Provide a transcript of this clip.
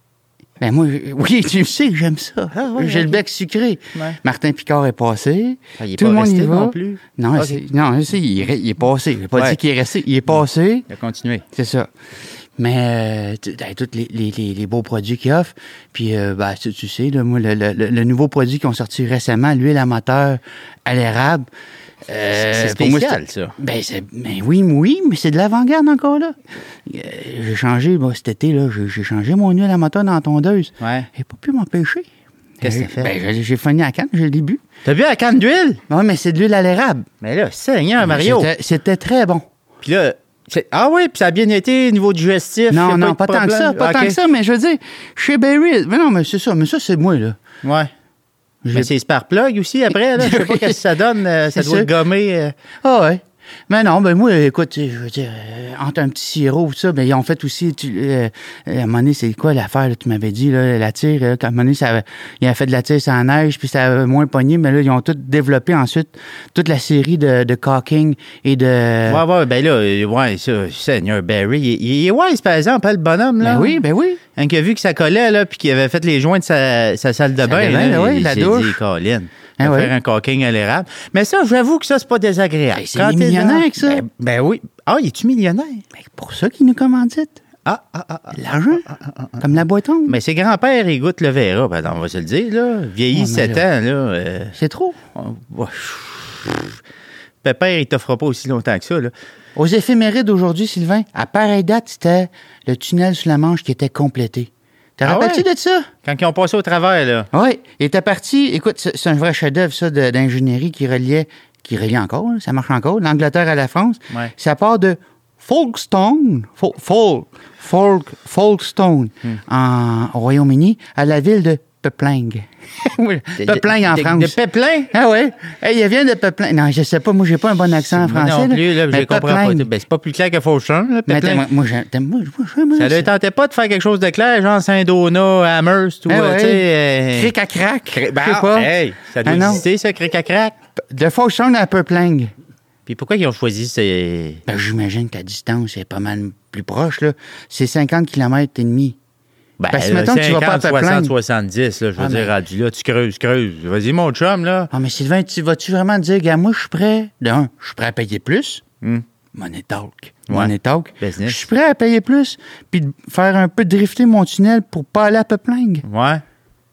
Ben moi, je- oui, tu le sais que j'aime ça. Ah ouais, J'ai le ok. bec sucré. Ouais. Martin Picard est passé. Ah, il est Tout pas le monde y resté va. non plus? Non, Ok. c'est- non c'est- il, est, il est passé. Je pas Ouais. dit qu'il est resté. Il est passé. Il a continué. C'est ça. Mais euh, tu- t'as tous les, les- les- les beaux produits qu'ils offrent. Puis, euh, ben, tu, tu sais, là, moi, le, le- le- le nouveau produit qu'ils ont sorti récemment, l'huile amateur à l'érable. euh, C'est- c'est pour moi, spécial, c'était- ça. Ben, c'est- ben oui, oui, mais c'est de l'avant-garde encore, là. Euh, j'ai changé, ben, cet été, là, j'ai, j'ai changé mon huile amateur dans la tondeuse. Ouais. J'ai pas pu m'empêcher. Qu'est-ce que t'as fait? Ben, j'ai, j'ai fini à canne, j'ai bu. T'as bu la canne d'huile? Non, mais c'est de l'huile à l'érable. Mais là, Seigneur Mario! C'était, c'était très bon. Puis là, c'est- ah oui, puis ça a bien été, niveau digestif. y a Non, non, de pas, tant que problème. ça, pas Ok. tant que ça, mais je veux dire, chez Barry, mais non, mais c'est ça, mais ça, c'est moi, là. Ouais. J'ai- Mais c'est spark plug aussi après, là. Je sais pas qu'est-ce que ça donne. euh, ça C'est doit sûr. gommer. euh. Ah ouais. Mais non, ben moi, écoute, je veux dire, euh, entre un petit sirop, tout ça, ben ils ont fait aussi, tu- euh, euh, à un moment donné, c'est quoi l'affaire, là, tu m'avais dit, là, la tire, euh, qu'à un moment donné, ça, avait- ils avaient fait de la tire sans neige, puis ça avait moins pogné, mais là, ils ont tout développé ensuite, toute la série de, de caulking et de... Ouais, ouais, ben là, euh, ouais, ça, Seigneur Barry, il, il est wise, par exemple, hein, le bonhomme, là. Ben oui, ben oui. Hein, qui a vu que ça collait, là, puis qu'il avait fait les joints de sa, sa salle de bain. de bain, là, il- oui, il la s'est douche. dit, Colin, Hein, on va oui. faire un caulking à l'érable. Mais ça, j'avoue que ça, c'est pas désagréable. Ben, c'est Quand les t'es millionnaires que ça. Ben, ben oui. Ah, il est-tu millionnaire? Ben, pour ça qu'ils nous commanditent. Ah, ah, ah, ah. L'argent, comme la boîte ronde. Mais ses grands-pères, ils goûtent le verra, ben, on va se le dire, là. Ouais, Vieilli mais 7 là- ans, là. euh, C'est trop. on- ouais, pff. Pépère, il t'offre pas aussi longtemps que ça, là. Aux éphémérides aujourd'hui, Sylvain, à pareille date, c'était le tunnel sous la Manche qui était complété. Te Ah rappelles-tu ouais? de ça? Quand ils ont passé au travers, là. Oui, il était parti. Écoute, c'est c'est un vrai chef-d'œuvre, ça, de- d'ingénierie qui reliait, qui relie encore, hein, ça marche encore, l'Angleterre à la France. Ouais. Ça part de Folkestone, Hmm. Fol- Fol- Folk- Folkestone, en- au Royaume-Uni, à la ville de Pepling. oui, De- Pepling en de- France. De Pepelin? Ah oui? Hey, il vient de Pepling. Non, je sais pas, moi, j'ai pas un bon accent en Moi français. non plus, là, mais je comprends pas. Pepling. Ben, c'est pas plus clair que Fauchon, là, Mais Pepelin. t'as- moi, j'aime- t'as- moi, moi, j'aime Ça ne tentait pas de faire quelque chose de clair, genre Saint-Donat, Amherst, tout, Eh euh, ouais. tu sais. euh, Cric à crac. cré- ben, Je sais pas. hey, ça doit Ah non. exister, ça, cric à crac. De Fauchon à Pepling. Puis pourquoi ils ont choisi ces... Ben, j'imagine que la distance est pas mal plus proche, là. C'est 50 km et demi. Ben, Parce que là, mettons que tu vas pas à 50, Pepelin. 60, 70, là, je veux Ah, dire, mais- rendu là, tu creuses, creuses. Vas-y, mon chum, là. Ah, mais Sylvain, tu vas-tu vraiment dire, gars, moi, je suis prêt. De un, je suis prêt à payer plus. Hmm. Money talk. Ouais. Money talk. Business. Je suis prêt à payer plus, puis de faire un peu drifter mon tunnel pour pas aller à Pepling. Ouais.